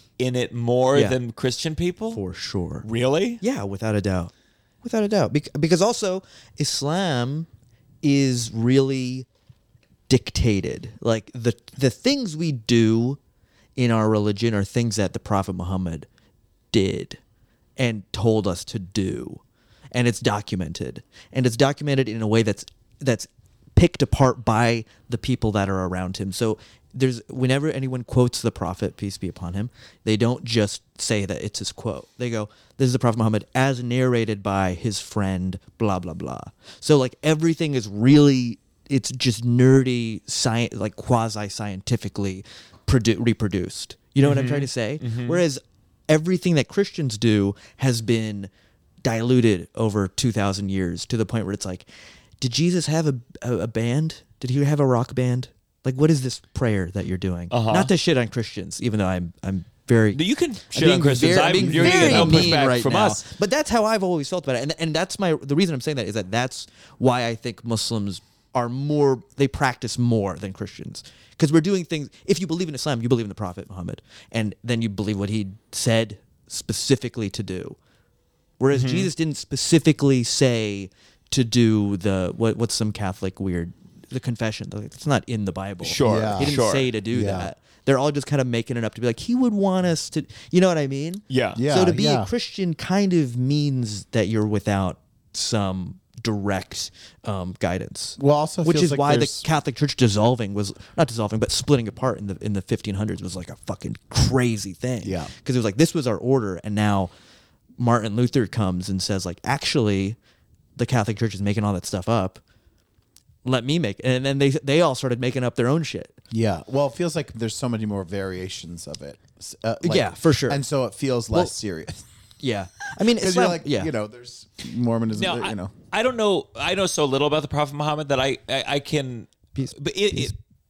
in it more Yeah. than Christian people. for sure. Really? Yeah, without a doubt. without a doubt. Bec- because also Islam is really dictated. Like the the things we do in our religion are things that the Prophet Muhammad did and told us to do. And it's documented. And it's documented in a way that's that's picked apart by the people that are around him. So there's whenever anyone quotes the Prophet, peace be upon him, they don't just say that it's his quote. They go, This is the Prophet Muhammad as narrated by his friend, blah blah blah. So like everything is really it's just nerdy science like quasi scientifically produ- reproduced you know what Mm-hmm. i'm trying to say whereas everything that christians do has been diluted over 2000 years to the point where it's like did jesus have a, a, a band did he have a rock band like what is this prayer that you're doing not to shit on christians even though i'm i'm very Uh-huh. You can shit being on Christians. very- I'm- being you're gonna get very no mean pushback from now. us. But that's how I've always felt about it, and and that's my the reason I'm saying that is that that's why I think Muslims are more they practice more than Christians because we're doing things. If you believe in Islam, you believe in the Prophet Muhammad, and then you believe what he said specifically to do. Whereas Mm-hmm. Jesus didn't specifically say to do the what what's some Catholic weird the confession. Like, It's not in the Bible. Sure, Yeah. he didn't sure. say to do Yeah. that. They're all just kind of making it up to be like he would want us to. You know what I mean? Yeah. Yeah. so to be yeah. a Christian kind of means that you're without some direct um, guidance. Well, also which feels is like why the there's- Catholic Church dissolving was not dissolving, but splitting apart in the in the 1500s was like a fucking crazy thing. Yeah. because it was like this was our order, and now Martin Luther comes and says like actually the Catholic Church is making all that stuff up. Let me make, and then they they all started making up their own shit. Yeah. Well, it feels like there's so many more variations of it. S- uh, like- Yeah, for sure. And so it feels less serious. Yeah, I mean, Because it's you're not like, yeah. you know, there's Mormonism, Now, there- I- you know. I, don't know. I know so little about the Prophet Muhammad that I I, I can. Peace- but it, peace. it-